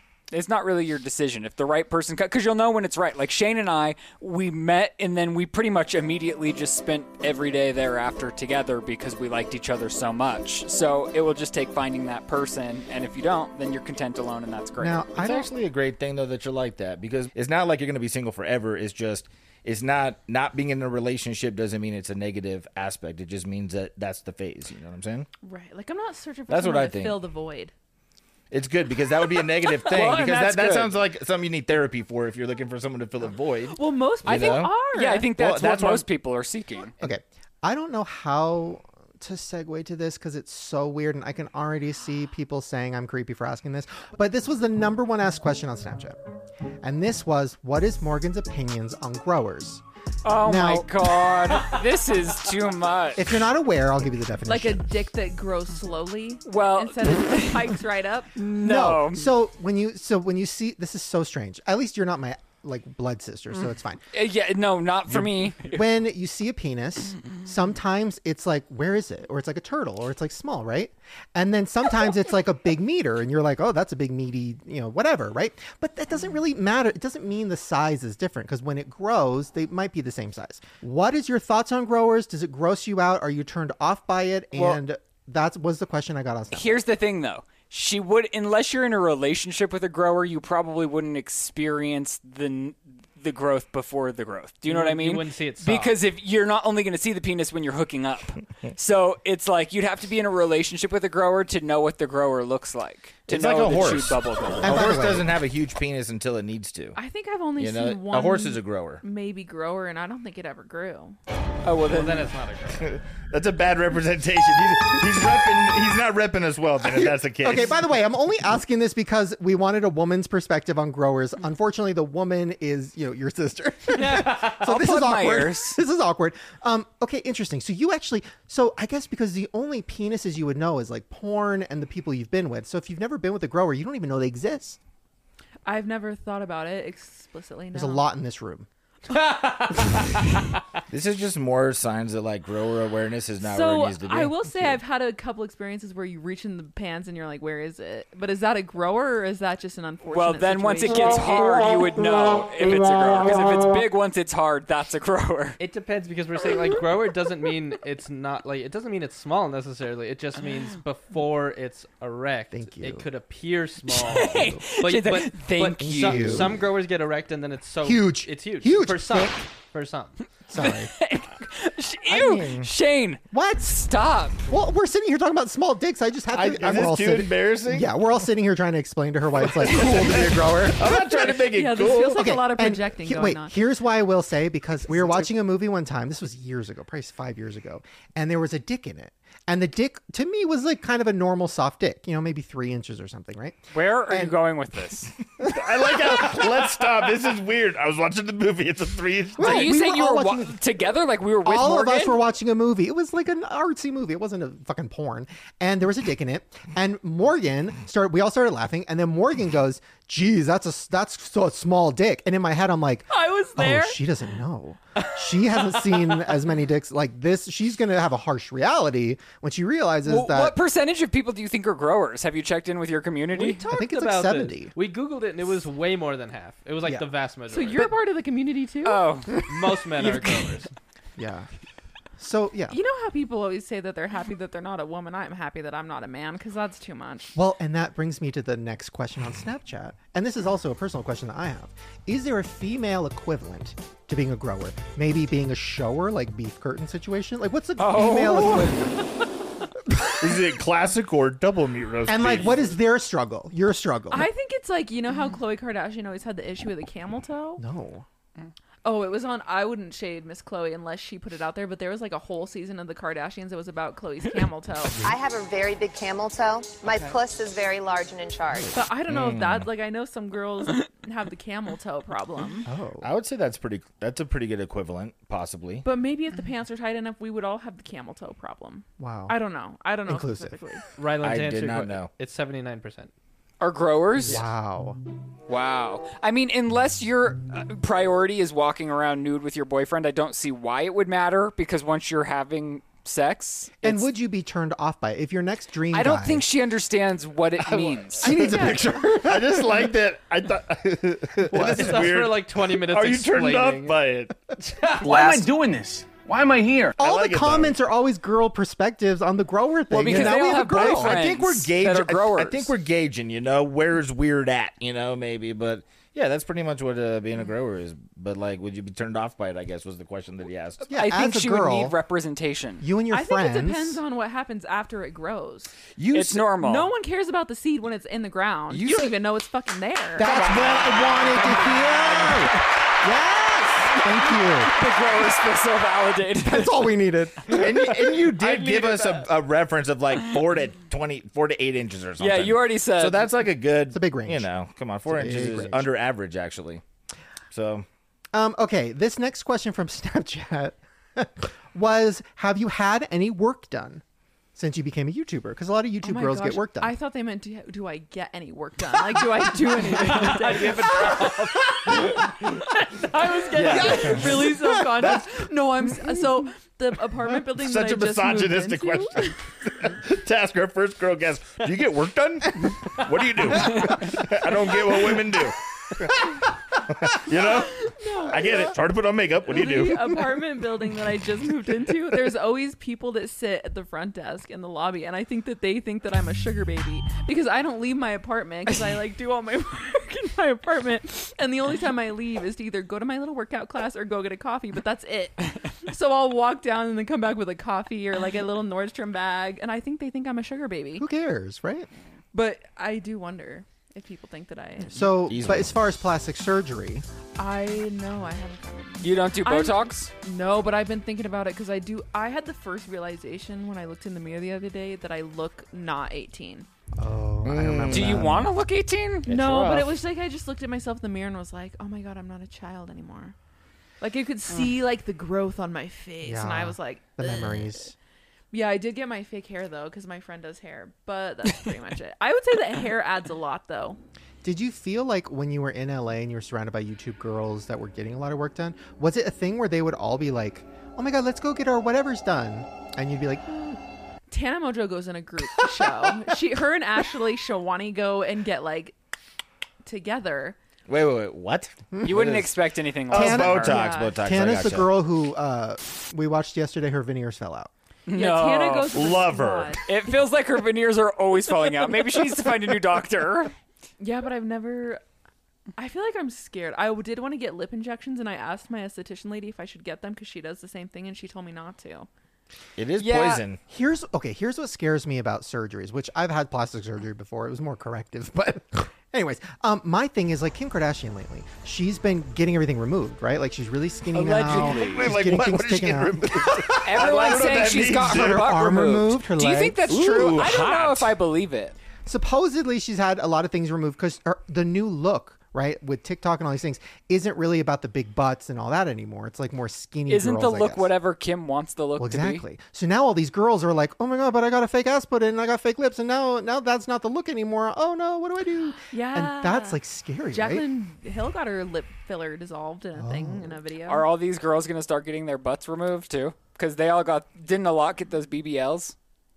It's not really your decision if the right person because you'll know when it's right. Like Shane and I, we met and then we pretty much immediately just spent every day thereafter together because we liked each other so much. So it will just take finding that person, and if you don't, then you're content alone, and that's great. Now, I It's don't actually a great thing though that you're like that because it's not like you're going to be single forever. It's just it's not not being in a relationship doesn't mean it's a negative aspect. It just means that that's the phase. You know what I'm saying? Right, like I'm not searching for That's what someone I to think. fill the void. It's good because that would be a negative thing Well, and because that, that's that good. sounds like something you need therapy for if you're looking for someone to fill a void. Well, most people You know? are. yeah, I think Well, that's, that's what what most I'm- people are seeking. okay i don't know how to segue to this because it's so weird and i can already see people saying i'm creepy for asking this but this was the number one asked question on snapchat and this was what is morgan's opinions on growers Oh Now- my god, this is too much. if you're not aware i'll give you the definition like a dick that grows slowly. Well- Mm. instead of just spikes right up. no, so when you so when you see this is so strange at least you're not my like blood sister so it's fine Uh, yeah, no, not for me. when you see a penis, sometimes it's like, where is it? Or it's like a turtle, or it's like small, right? And then sometimes it's like a big meter, and you're like, oh, that's a big meaty, you know, whatever, right? But that doesn't really matter. It doesn't mean the size is different because when it grows, they might be the same size. What is your thoughts on growers? Does it gross you out? Are you turned off by it? And that was the question I got on. Snapchat. Here's the thing, though. She would, unless you're in a relationship with a grower, you probably wouldn't experience the the growth before the growth. Do you know what I wouldn't- mean? you wouldn't see it stop. because if you're not only going to see the penis when you're hooking up, so it's like you'd have to be in a relationship with a grower to know what the grower looks like. To It's know like a that you horse. bubble gum. A by the horse way- doesn't have a huge penis until it needs to. I think I've only You know, seen one. a horse is a grower. maybe grower, and I don't think it ever grew. Oh well, then, Then it's not a girl. That's a bad representation. He's, he's repping. He's not repping us well. Then if that's the case. Okay, by the way, I'm only asking this because we wanted a woman's perspective on growers. Unfortunately, the woman is, you know, your sister. so this plug is my awkward. ears. This is awkward. Um, okay, interesting. So you actually so I guess because the only penises you would know is like porn and the people you've been with. So if you've never been with a grower, you don't even know they exist. I've never thought about it explicitly. There's no. a lot in this room. this is just more signs that like grower awareness is not where so it needs to be. I will say I've had a couple experiences where you reach in the pants and you're like, "Where is it?" But is that a grower or is that just an unfortunate? well, then once it situation? gets hard, you would know if it's a grower. Because if it's big, once it's hard, that's a grower. It depends because we're saying like grower doesn't mean it's not like it doesn't mean it's small necessarily. It just means before it's erect, Thank you. it could appear small. She's like, "Thank Some, you." some growers get erect and then it's so Huge. It's huge. Huge. for some. For some. Sorry. Ew, Shane, what? stop. Well, we're sitting here talking about small dicks. I just have to. I, we're am this all too sitting- embarrassing? Yeah, we're all sitting here trying to explain to her why it's like cool to be a grower. I'm not trying to make it Yeah, this cool. feels like a lot of and projecting he- going wait, on. here's why I will say because we were watching a movie one time. This was years ago, probably five years ago, and there was a dick in it. And the dick to me was like kind of a normal soft dick, you know, maybe three inches or something, right? Where are you going with this? I like how. Let's stop. This is weird. I was watching the movie. It's a three. Right. Are you we saying were you all were watching wa- together? Like we were with all Morgan? of us were watching a movie. It was like an artsy movie. It wasn't a fucking porn. And there was a dick in it. And Morgan started. We all started laughing. And then Morgan goes, geez, that's a s- that's so a small dick. And in my head, I'm like, I was there. Oh, she doesn't know. She hasn't seen as many dicks like this. She's gonna have a harsh reality when she realizes Well, that. what percentage of people do you think are growers? Have you checked in with your community? We talked think it's like about 70. This. We googled it and it was way more than half. It was like Yeah. the vast So majority. you're a part of the community too. oh, most men are growers. yeah. So yeah. you know how people always say that they're happy that they're not a woman. I'm happy that I'm not a man because that's too much. Well, and that brings me to the next question on Snapchat. And this is also a personal question that I have. Is there a female equivalent to being a grower? Maybe being a shower, like beef curtain situation? Like, what's a female equivalent? Is it classic or double meat roast? And, like, beef? what is their struggle? Your struggle? I think it's like you know how Khloe Kardashian always had the issue with the camel toe. Mm-hmm. no. Oh, it was on. I wouldn't shade Miss Chloe unless she put it out there, but there was like a whole season of the Kardashians that was about Chloe's camel toe. I have a very big camel toe. My puss is very large and in charge. But I don't know if Hmm. that. Like I know some girls have the camel toe problem, I would say that's pretty. That's a pretty good equivalent, possibly. but maybe if the pants are tight enough, we would all have the camel toe problem. Mm-hmm. Wow. I don't know. I don't know Inclusive. specifically. Rylan, to I answer did your not que- know. It's seventy nine percent. are growers? Wow. Wow. I mean, unless your uh, priority is walking around nude with your boyfriend, I don't see why it would matter because once you're having sex, And it's- would you be turned off by it? If your next dream I don't guy- think she understands what it means. she needs a picture. I just like that. I thought this is That's weird. for like twenty minutes. Are you turned explaining. off by it? Why am I doing this? Why am I here? All like it, the though. comments are always girl perspectives on the grower thing. Well, because and now they we all have a have girl. boyfriends. I think we're friends gauging. that are I, I growers. think we're gauging. You know, where's weird at? You know, maybe, but. Yeah, that's pretty much what uh, Mm. being a grower is. But like, would you be turned off by it? I guess was the question that he asked. Yeah, I as think a she girl, would need representation. you and your I friends. think it depends on what happens after it grows. You it's said- Oh. normal. No one cares about the seed when it's in the ground. You You, don't said- even know it's fucking there. That's what I wanted to hear. Yes. Thank you. the growers feel so validated. That's all we needed. and, you- and you did needed give us a, a reference of like four to twenty, four to eight inches or something. Yeah, you already said. So that's like a good. It's a big range. You know, come on, four It's a inches big is range. under average actually. So Um, okay, this next question from Snapchat was Have you had any work done since you became a YouTuber? Because a lot of Oh YouTube my girls gosh. get work done. I thought they meant, do, do I get any work done? Like, do I do anything? I was getting really self-conscious. No, I'm s- so the apartment building. such that a I just moved misogynistic into- question. Task our first girl guest. Do you get work done? What do you do? I don't get what women do. you know, I get it. It's hard to put on makeup. What do you do? the apartment building that I just moved into, there's always people that sit at the front desk in the lobby, and I think that they think that I'm a sugar baby because I don't leave my apartment because I like do all my work in my apartment, and the only time I leave is to either go to my little workout class or go get a coffee, but that's it. So I'll walk down and then come back with a coffee or like a little Nordstrom bag, and I think they think I'm a sugar baby, Who cares, right? but I do wonder if people think that I So, but Easily. as far as plastic surgery, I know I haven't. done it. you don't do I'm- Botox? No, but I've been thinking about it because I do. I had the first realization when I looked in the mirror the other day that I look not 18. oh, I remember. Do you want to look 18? no, but rough. it was like I just looked at myself in the mirror and was like, oh my God, I'm not a child anymore. Like you could see like the growth on my face, and I Yeah. was like, the "Ugh." memories? Yeah, I did get my fake hair though because my friend does hair, but that's pretty much it. I would say that hair adds a lot though. Did you feel like when you were in LA and you were surrounded by YouTube girls that were getting a lot of work done? Was it a thing where they would all be like, "Oh my god, let's go get our whatever's done," and you'd be like, Tana Mojo goes in a group show. she, her, and Ashley Shawani go and get like together. Wait, wait, wait. What? You wouldn't expect anything less. Tana- than Oh, her. Botox, Yeah. Botox. I "Tana's the gotcha. girl who uh, we watched yesterday. Her veneers fell out." Yeah, No. Tana goes. with a Love her. squad. It feels like her veneers are always falling out. Maybe she needs to find a new doctor. Yeah, but I've never. I feel like I'm scared. I did want to get lip injections, and I asked my esthetician lady if I should get them because she does the same thing, and she told me not to. It is Yeah. poison. Here's okay. Here's what scares me about surgeries, which I've had plastic surgery before. It was more corrective, but anyways, um, my thing is like Kim Kardashian lately. She's been getting everything removed, right? Like she's really skinny Allegedly. now. Wait, She's like, getting what- things what did she get taken out. removed? Everyone's what saying that she's means. got her, Her butt arm removed. removed, her Do you leg. think that's true? Ooh, I don't know hot. if I believe it. Supposedly, she's had a lot of things removed because the new look right, with TikTok and all these things, isn't really about the big butts and all that anymore. It's like more skinny. Isn't the girls, I look guess. whatever Kim wants the look Well, to be? exactly. So now all these girls are like, "Oh my god, but I got a fake ass put in, and I got fake lips, and now now that's not the look anymore. Oh no, what do I do?" Yeah. and that's like scary, right? Jacqueline Hill got her lip filler dissolved in a Oh. thing in a video. Are all these girls going to start getting their butts removed too? Because they all got didn't a lot get those BBLs?